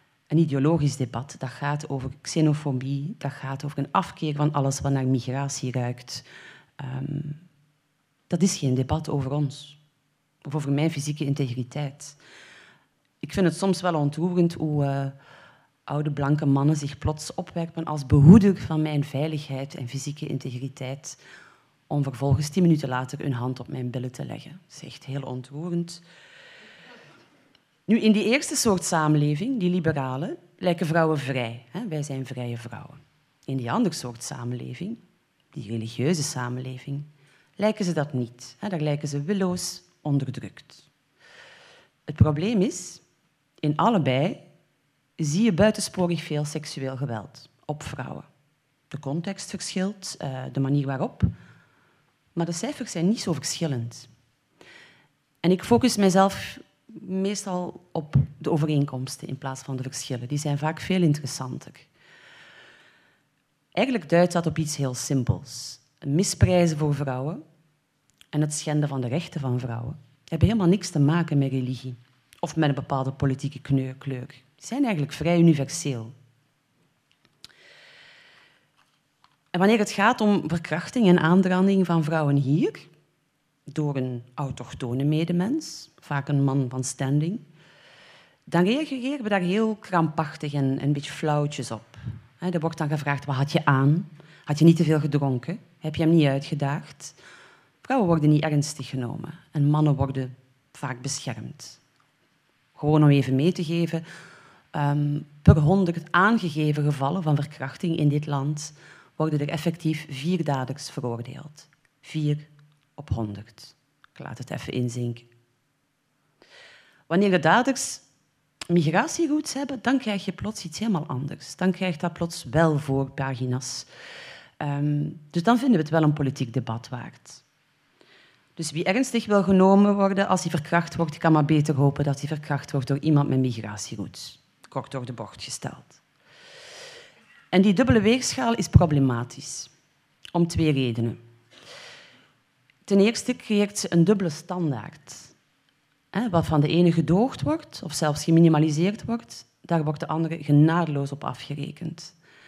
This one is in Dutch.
Een ideologisch debat dat gaat over xenofobie, dat gaat over een afkeer van alles wat naar migratie ruikt. Um, dat is geen debat over ons, of over mijn fysieke integriteit. Ik vind het soms wel ontroerend hoe uh, oude blanke mannen zich plots opwerpen als behoeder van mijn veiligheid en fysieke integriteit, om vervolgens tien minuten later hun hand op mijn billen te leggen. Dat is echt heel ontroerend. Nu, in die eerste soort samenleving, die liberale, lijken vrouwen vrij. Hè? Wij zijn vrije vrouwen. In die andere soort samenleving, die religieuze samenleving, lijken ze dat niet. Hè? Daar lijken ze willoos onderdrukt. Het probleem is, in allebei zie je buitensporig veel seksueel geweld op vrouwen. De context verschilt, eh, de manier waarop, maar de cijfers zijn niet zo verschillend. En ik focus mezelf meestal op de overeenkomsten in plaats van de verschillen. Die zijn vaak veel interessanter. Eigenlijk duidt dat op iets heel simpels. Misprijzen voor vrouwen en het schenden van de rechten van vrouwen hebben helemaal niks te maken met religie of met een bepaalde politieke kleur. Die zijn eigenlijk vrij universeel. En wanneer het gaat om verkrachting en aanranding van vrouwen hier, door een autochtone medemens, vaak een man van standing, dan reageren we daar heel krampachtig en een beetje flauwtjes op. Er wordt dan gevraagd, wat had je aan? Had je niet te veel gedronken? Heb je hem niet uitgedaagd? Vrouwen worden niet ernstig genomen en mannen worden vaak beschermd. Gewoon om even mee te geven, ehm, per 100 aangegeven gevallen van verkrachting in dit land worden er effectief vier daders veroordeeld. Vier op 100. Ik laat het even inzinken. Wanneer de daders migratieroutes hebben, dan krijg je plots iets helemaal anders. Dan krijgt dat plots wel voorpagina's. Um, dus dan vinden we het wel een politiek debat waard. Dus wie ernstig wil genomen worden als hij verkracht wordt, kan maar beter hopen dat hij verkracht wordt door iemand met migratieroutes. Kort door de bocht gesteld. En die dubbele weegschaal is problematisch. Om twee redenen. Ten eerste creëert ze een dubbele standaard. Wat van de ene gedoogd wordt, of zelfs geminimaliseerd wordt, daar wordt de andere genadeloos op afgerekend.